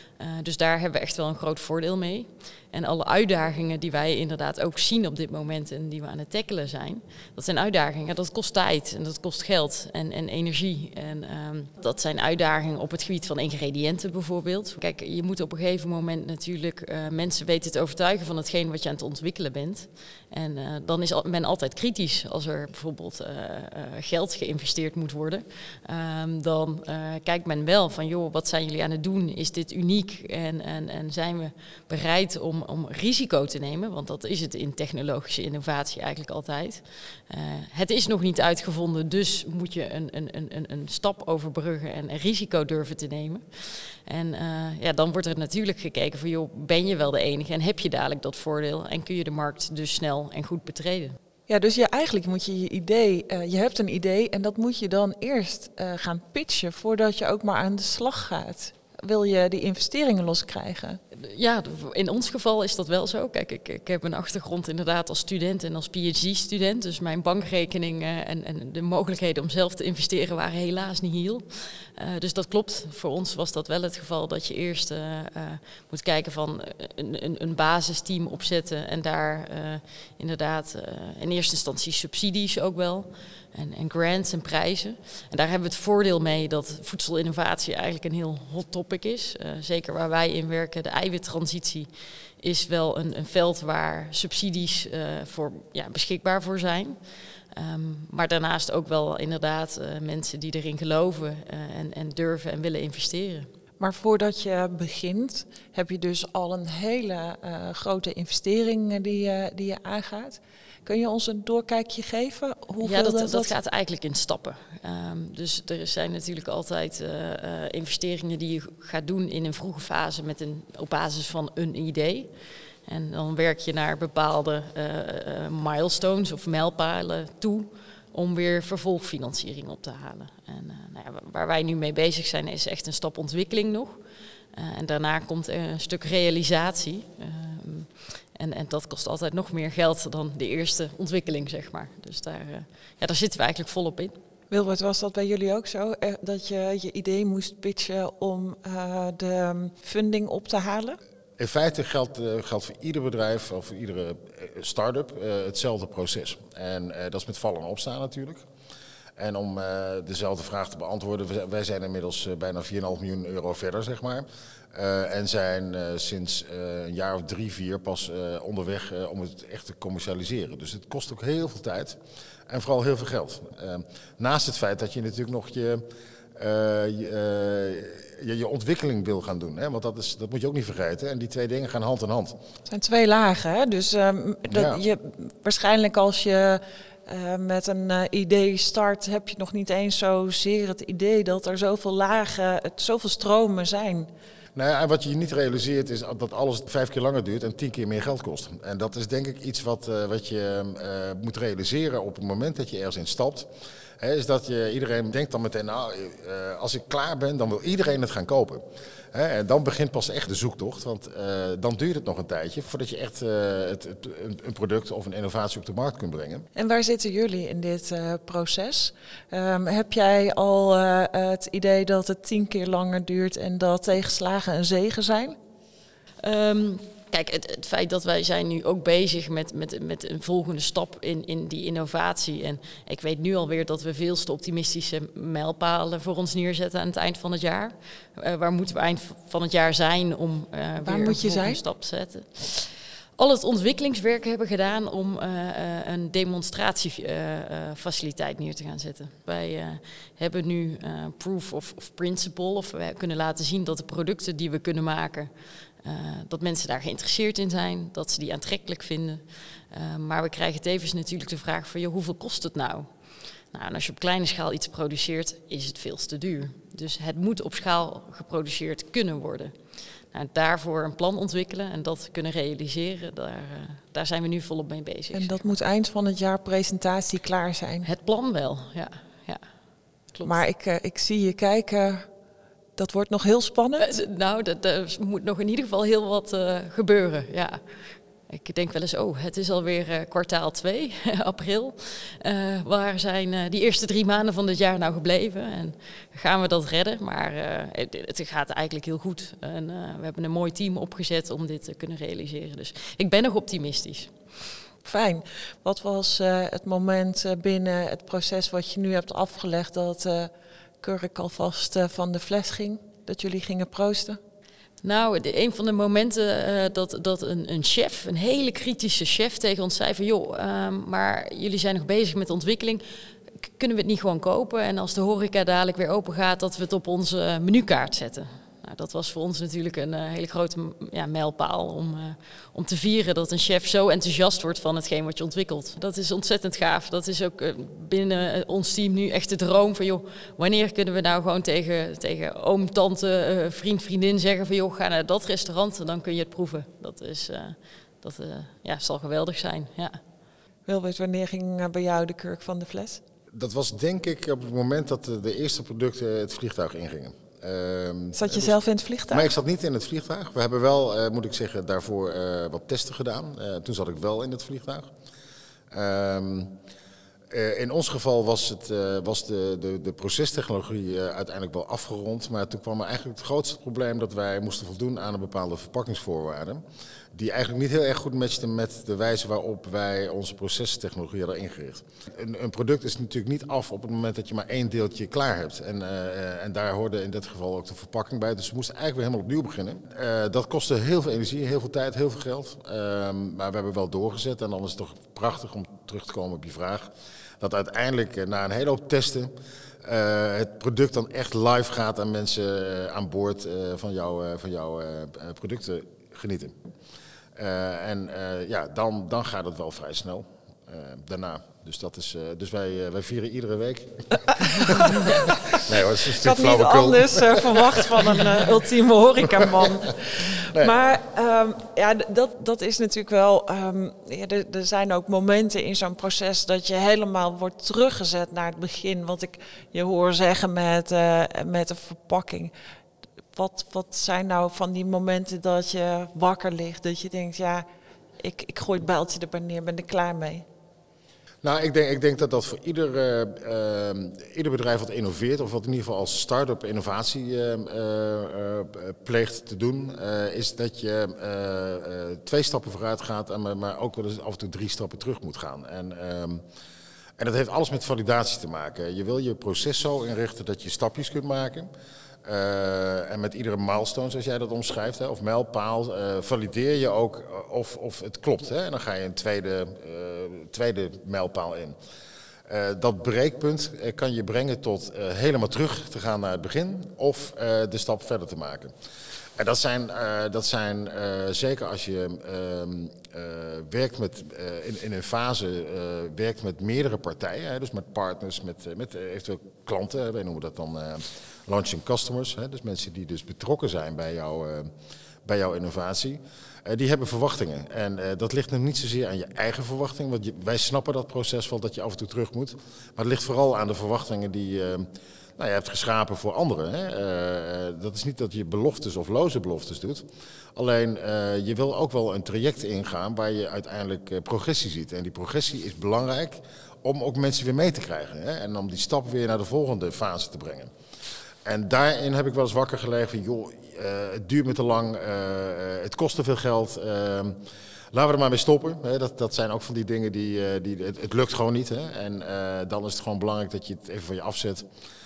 Uh, dus daar hebben we echt wel een groot voordeel mee. En alle uitdagingen die wij inderdaad ook zien op dit moment en die we aan het tackelen zijn, dat zijn uitdagingen. Dat kost tijd en dat kost geld en, en energie. En um, dat zijn uitdagingen op het gebied van ingrediënten bijvoorbeeld. Kijk, je moet op een gegeven moment natuurlijk uh, mensen weten te overtuigen van hetgeen wat je aan het ontwikkelen bent. En uh, dan is men altijd kritisch als er bijvoorbeeld uh, geld geïnvesteerd moet worden. Um, dan kijkt men wel van, joh, wat zijn jullie aan het doen? Is dit uniek? En, en, en zijn we bereid om om, risico te nemen, want dat is het in technologische innovatie eigenlijk altijd. Het is nog niet uitgevonden, dus moet je een, een, een, een stap overbruggen en een risico durven te nemen. En ja, dan wordt er natuurlijk gekeken van, joh, ben je wel de enige en heb je dadelijk dat voordeel en kun je de markt dus snel en goed betreden. Ja, dus je, eigenlijk moet je je idee, uh, je hebt een idee en dat moet je dan eerst uh, gaan pitchen voordat je ook maar aan de slag gaat. Wil je die investeringen loskrijgen? Ja, in ons geval is dat wel zo. Kijk, ik, ik heb een achtergrond inderdaad als student en als PhD-student. Dus mijn bankrekening uh, en, en, de mogelijkheden om zelf te investeren waren helaas niet heel. Uh, dus dat klopt. Voor ons was dat wel het geval dat je eerst uh, moet kijken van een, een, een, basisteam opzetten. En daar inderdaad in eerste instantie subsidies ook wel. En, en, grants en prijzen. En daar hebben we het voordeel mee dat voedselinnovatie eigenlijk een heel hot topic is. zeker waar wij in werken, de eiwittransitie is wel een, een veld waar subsidies uh, voor, ja, beschikbaar voor zijn. Um, maar daarnaast ook wel inderdaad uh, mensen die erin geloven uh, en, en durven en willen investeren. Maar voordat je begint, heb je dus al een hele grote investering die, die je aangaat. Kun je ons een doorkijkje geven? Hoeveel ja, dat, dat, dat gaat eigenlijk in stappen. Um, dus er zijn natuurlijk altijd uh, investeringen die je gaat doen in een vroege fase met een, op basis van een idee. En dan werk je naar bepaalde milestones of mijlpalen toe. om weer vervolgfinanciering op te halen. En nou ja, waar wij nu mee bezig zijn is echt een stap ontwikkeling nog. en daarna komt een stuk realisatie. En, en dat kost altijd nog meer geld dan de eerste ontwikkeling, zeg maar. Dus daar, ja, daar zitten we eigenlijk volop in. Wilbert, was dat bij jullie ook zo? Dat je je idee moest pitchen om de funding op te halen? In feite geldt, geldt voor ieder bedrijf of voor iedere eh, start-up uh, hetzelfde proces. En dat is met vallen en opstaan natuurlijk. En om dezelfde vraag te beantwoorden, wij zijn inmiddels bijna 4,5 miljoen euro verder, zeg maar. en zijn sinds een jaar of drie, vier pas onderweg om het echt te commercialiseren. Dus het kost ook heel veel tijd en vooral heel veel geld. naast het feit dat je natuurlijk nog je je, je, je, ontwikkeling wil gaan doen. Hè? Want dat, is, dat moet je ook niet vergeten. En die twee dingen gaan hand in hand. Het zijn twee lagen. Hè? Dus um, dat je, waarschijnlijk als je uh, met een uh, idee start, heb je nog niet eens zozeer het idee dat er zoveel lagen, zoveel stromen zijn. Nou ja, en wat je niet realiseert is dat alles vijf keer langer duurt en tien keer meer geld kost. En dat is denk ik iets wat, uh, wat je moet realiseren op het moment dat je ergens instapt is dat je, iedereen denkt dan meteen, nou, uh, als ik klaar ben, dan wil iedereen het gaan kopen. en dan begint pas echt de zoektocht, want uh, dan duurt het nog een tijdje voordat je echt uh, het, het, een product of een innovatie op de markt kunt brengen. En waar zitten jullie in dit proces? Um, heb jij al het idee dat het tien keer langer duurt en dat tegenslagen een zegen zijn? Um, Kijk, het, het, feit dat wij zijn nu ook bezig met, met, met een volgende stap in, in die innovatie. En ik weet nu alweer dat we veel te optimistische mijlpalen voor ons neerzetten aan het eind van het jaar. Uh, waar moeten we eind van het jaar zijn om uh, waar weer moet je een zijn? stap te zetten? Al het ontwikkelingswerk hebben gedaan om uh, een demonstratiefaciliteit neer te gaan zetten. Wij hebben nu proof of, of principle, of we kunnen laten zien dat de producten die we kunnen maken uh, dat mensen daar geïnteresseerd in zijn, dat ze die aantrekkelijk vinden. Uh, maar we krijgen tevens natuurlijk de vraag van, joh, hoeveel kost het nou? Nou, en als je op kleine schaal iets produceert, is het veel te duur. Dus het moet op schaal geproduceerd kunnen worden. Nou, daarvoor een plan ontwikkelen en dat kunnen realiseren, daar, uh, daar zijn we nu volop mee bezig. En dat moet eind van het jaar presentatie klaar zijn? Het plan wel, ja. ja klopt. Maar ik, ik zie je kijken dat wordt nog heel spannend. Uh, nou, er moet nog in ieder geval heel wat uh, gebeuren. Ja. Ik denk wel eens, oh, het is alweer uh, kwartaal 2, april. waar zijn die eerste drie maanden van dit jaar nou gebleven? En gaan we dat redden? Maar het, het, gaat eigenlijk heel goed. En we hebben een mooi team opgezet om dit te kunnen realiseren. Dus ik ben nog optimistisch. Fijn. Wat was het moment binnen het proces wat je nu hebt afgelegd dat Kurk alvast uh, van de fles ging? Dat jullie gingen proosten? Nou, een van de momenten uh, dat, dat een, een, chef, een hele kritische chef, tegen ons zei van... joh, uh, maar jullie zijn nog bezig met ontwikkeling. Kunnen we het niet gewoon kopen? En als de horeca dadelijk weer open gaat, dat we het op onze menukaart zetten. Nou, dat was voor ons natuurlijk een uh, hele grote ja, mijlpaal om, uh, om te vieren dat een chef zo enthousiast wordt van hetgeen wat je ontwikkelt. Dat is ontzettend gaaf. Dat is ook uh, binnen ons team nu echt de droom van joh, wanneer kunnen we nou gewoon tegen, tegen oom, tante, vriend, vriendin zeggen van joh, ga naar dat restaurant en dan kun je het proeven. Dat, is, dat ja, zal geweldig zijn. Ja. Wilbert, wanneer ging bij jou de kurk van de fles? Dat was denk ik op het moment dat de eerste producten het vliegtuig ingingen. Um, zat je zelf in het vliegtuig? Maar ik zat niet in het vliegtuig. We hebben wel, uh, moet ik zeggen, daarvoor uh, wat testen gedaan. Uh, toen zat ik wel in het vliegtuig. Um, in ons geval was, het, was de, de, de procestechnologie uiteindelijk wel afgerond. Maar toen kwam er eigenlijk het grootste probleem dat wij moesten voldoen aan een bepaalde verpakkingsvoorwaarden die eigenlijk niet heel erg goed matchten met de wijze waarop wij onze procestechnologie hadden ingericht. Een, een, product is natuurlijk niet af op het moment dat je maar één deeltje klaar hebt. En, uh, en daar hoorde in dit geval ook de verpakking bij. Dus we moesten eigenlijk weer helemaal opnieuw beginnen. Uh, dat kostte heel veel energie, heel veel tijd, heel veel geld. Uh, maar we hebben wel doorgezet en dan is het toch prachtig om terug te komen op je vraag. Dat uiteindelijk na een hele hoop testen het product dan echt live gaat en mensen aan boord van, van jouw producten genieten. Uh, en uh, ja, dan, dan gaat het wel vrij snel. daarna. Dus, dat is, dus wij, wij vieren iedere week. nee hoor, het is Ik had niet anders verwacht van een ultieme horecaman. nee. Maar um, ja, dat, dat is natuurlijk wel... Um, ja, er, er, zijn ook momenten in zo'n proces dat je helemaal wordt teruggezet naar het begin. Wat ik je hoor zeggen met, uh, met de verpakking. Wat, wat zijn nou van die momenten dat je wakker ligt, dat je denkt, ja, ik, ik gooi het bijltje er neer, ben er klaar mee? Nou, ik denk, ik denk dat dat voor ieder, uh, uh, ieder bedrijf wat innoveert, of wat in ieder geval als start-up innovatie uh, pleegt te doen, is dat je twee stappen vooruit gaat, en, maar ook wel eens af en toe drie stappen terug moet gaan. En, ehm, en dat heeft alles met validatie te maken. Je wil je proces zo inrichten dat je stapjes kunt maken. Uh, en met iedere milestone, zoals jij dat omschrijft, hè, of mijlpaal, uh, valideer je ook eh, of, of het klopt. Hè, en dan ga je een tweede, tweede mijlpaal in. dat breekpunt kan je brengen tot helemaal terug te gaan naar het begin of de stap verder te maken. En dat zijn, dat zijn zeker als je ehm, werkt met, in, in, een fase werkt met meerdere partijen, hè, dus met partners, met, met eventueel klanten, wij noemen dat dan launching customers, hè, dus mensen die dus betrokken zijn bij, jou, bij jouw innovatie, die hebben verwachtingen. En dat ligt nog niet zozeer aan je eigen verwachting, want wij snappen dat proces wel dat je af en toe terug moet. Maar het ligt vooral aan de verwachtingen die nou, je hebt geschapen voor anderen. Hè. dat is niet dat je beloftes of loze beloftes doet. Alleen je wil ook wel een traject ingaan waar je uiteindelijk progressie ziet. En die progressie is belangrijk om ook mensen weer mee te krijgen. Hè. En om die stap weer naar de volgende fase te brengen. En daarin heb ik wel eens wakker gelegen van, joh, het duurt me te lang, het kost te veel geld. Uh, laten we er maar mee stoppen. Dat, dat zijn ook van die dingen die, die het, het, lukt gewoon niet. Hè. En dan is het gewoon belangrijk dat je het even van je afzet.